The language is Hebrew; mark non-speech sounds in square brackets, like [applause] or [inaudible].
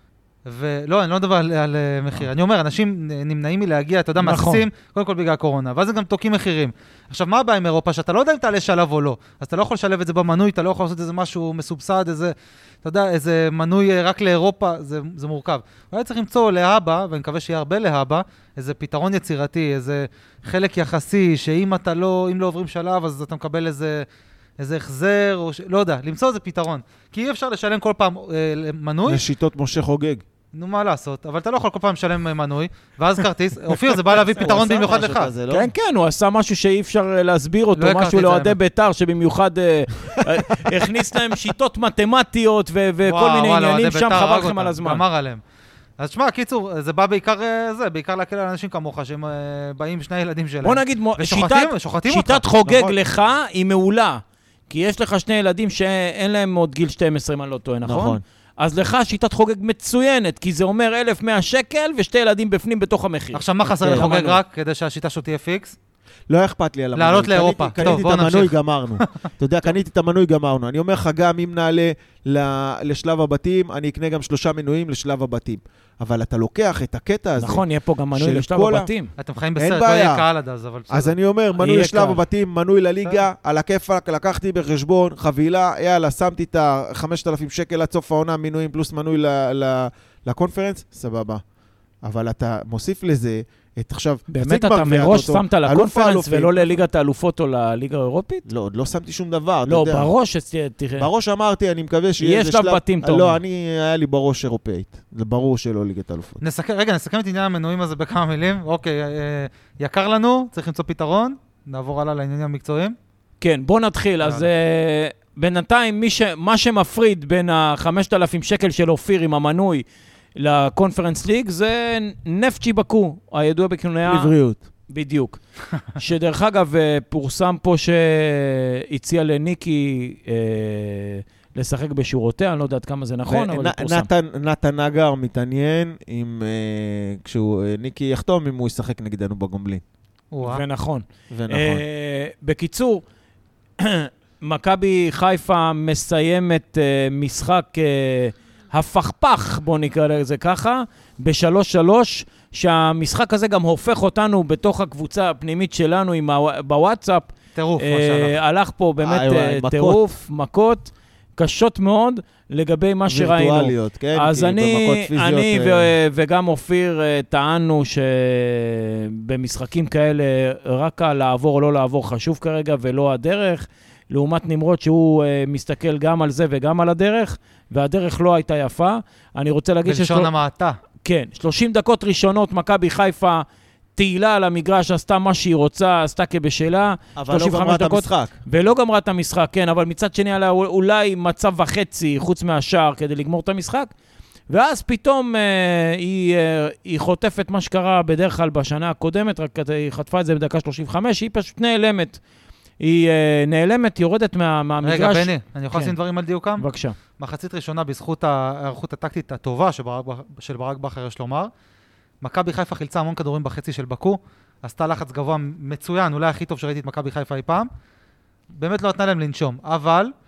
ולא, אני לא מדבר על, על אה, מחיר. אני אומר, אנשים אה, נמנעים מלהגיע, אתה יודע, נכון. מהססים, קודם כל בגלל הקורונה, ואז הם גם תוקעים מחירים. עכשיו, מה הבעיה עם אירופה? שאתה לא יודע אם תעלה שלב או לא. אז אתה לא יכול לשלב את זה במנוי, אתה לא יכול לעשות איזה משהו מסובסד, איזה, אתה יודע, איזה מנוי אה, רק לאירופה, זה, זה מורכב. אולי צריך למצוא להבא, ואני מקווה שיהיה הרבה להבא, איזה פתרון יצירתי, איזה חלק יחסי, שאם אתה לא, אם לא עוברים שלב, אז אתה מקבל איזה... איזה החזר, או ש... לא יודע, למצוא איזה פתרון. כי אי אפשר לשלם כל פעם אה, מנוי, יש שיטות משה חוגג. נו, מה לעשות? אבל אתה לא יכול כל פעם לשלם אה, מנוי, ואז כרטיס. [laughs] אופיר, זה בא להביא פתרון במיוחד לך. כן, כן, הוא עשה משהו שאי אפשר אה, להסביר אותו, לא הכרתי משהו את זה, לאוהדי האמת. בית"ר, שבמיוחד אה, אה, [laughs] הכניס להם שיטות מתמטיות ו- וכל וואו, מיני וואו, עניינים אוהדי שם, בית"ר חבל הרג לכם אותם, על הזמן. גמר עליהם. אז שמע, קיצור, זה בא בעיקר אה, זה, בעיקר להקל על אנשים כמוך, שהם אה, באים עם שני הילדים שלהם. בוא נגיד, מו- שיטת, ושוחטים שוחטים אותך. שיטת חוגג נכון. לך היא מעולה, כי יש לך שני ילדים שאין להם עוד גיל 12, אם אני לא טועה, נכון? נכון. אז לך שיטת חוגג מצוינת, כי זה אומר 1,100 שקל ושתי ילדים בפנים בתוך המחיר. עכשיו, מה חסר אוקיי, לחוגג למנוי. רק, כדי שהשיטה שלו תהיה פיקס? לא היה אכפת לי על המנוי. לעלות קניתי- לאירופה. טוב, קניתי בואו את המנוי, נמשיך. [laughs] גמרנו. אתה יודע, קניתי את המנוי, גמרנו. אני אומר לך, גם אם נעלה ל- לשלב הבתים, אני אקנה גם שלושה מנויים לשלב הבתים. אבל אתה לוקח את הקטע הזה. נכון, יהיה פה גם מנוי של לשלב כל ה- הבתים. אתם חיים אין בסרט, לא בעיה. יהיה קהל עד אז, אבל אז בסדר. אני אומר, מנוי יהיה לשלב קל. הבתים, מנוי לליגה, על הכיפאק, לקחתי בחשבון, חבילה, יאללה, שמתי את ה-5,000 שקל עד סוף העונה, מינויים פלוס מנוי ל- ל- לקונפרנס, סבבה. אבל אתה מוסיף לזה את עכשיו... באמת חצי אתה גמר גביע מראש הטוטו, שמת אלוף לקונפרנס האלופים. ולא לליגת האלופות או לליגה האירופית? לא, עוד לא שמתי שום דבר, אתה לא, יודע. בראש שת- תראה. בראש אמרתי, אני מקווה שיהיה יהיה איזה שלב כן. בתים, אתה אומר. לא, אני, היה לי בראש אירופאית. זה ברור שלא ליגת אלופות. נסכם, רגע, נסכם את עניין המנויים הזה בכמה מילים. אוקיי, אה, יקר לנו, צריך למצוא פתרון. נעבור הלאה לעניינים המקצועיים. כן, בוא נתחיל. אז יאללה. אה, בינתיים, מי ש- מה שמפריד בין ה-5,000 שקל של אופיר עם המנוי לקונפרנס ליג זה נפצ'י בקו, הידוע בכינויה... לבריאות. בדיוק. [laughs] שדרך אגב, אה, פורסם פה שהציע לניקי אה, לשחק בשורותיה, אני לא יודע עד כמה זה נכון, אבל זה ונ- פורסם. נתן- נתן נגר מתעניין אם אה, כשהוא, אה, ניקי יחתום, אם הוא ישחק נגדנו בגומלין. וואה. ונכון. ונכון. אה, בקיצור, [clears throat] מכבי חיפה מסיימת אה, משחק אה, הפכפך, בואו נקרא לזה ככה, בשלוש-שלוש, שהמשחק הזה גם הופך אותנו בתוך הקבוצה הפנימית שלנו עם הוו- בוואטסאפ. טירוף, מה אה, שהלך. הלך פה באמת איי, וואי, אה, מכות. טירוף, מכות קשות מאוד לגבי מה שראינו. וירטואליות, כן? אז כי במכות אני, פיזיות, אני אה, ו- וגם אופיר אה, טענו שבמשחקים כאלה רק הלעבור או לא לעבור חשוב כרגע ולא הדרך, לעומת נמרוד שהוא אה, מסתכל גם על זה וגם על הדרך, והדרך לא הייתה יפה. אני רוצה להגיד ששלו- בלשון המעטה. כן, 30 דקות ראשונות מכבי חיפה תהילה על המגרש, עשתה מה שהיא רוצה, עשתה כבשלה, אבל לא 35 גמרה את דקות. המשחק. ולא גמרה את המשחק, כן, אבל מצד שני עלה אול- אולי מצב וחצי חוץ מהשער כדי לגמור את המשחק. ואז פתאום אה, היא, אה, היא חוטפת מה שקרה בדרך כלל בשנה הקודמת, רק כת- היא חטפה את זה בדקה 35, היא פשוט נעלמת. היא אה, נעלמת, יורדת מה, מהמגרש. רגע, בני, אני יכול כן. לשים דברים על דיוקם? בבקשה. מחצית ראשונה בזכות ההיערכות הטקטית הטובה שברק בכר- של ברק בכר, יש לומר. מכבי חיפה חילצה המון כדורים בחצי של בקו, עשתה לחץ גבוה מצוין, אולי הכי טוב שראיתי את מכבי חיפה אי פעם. באמת לא נתנה להם לנשום, אבל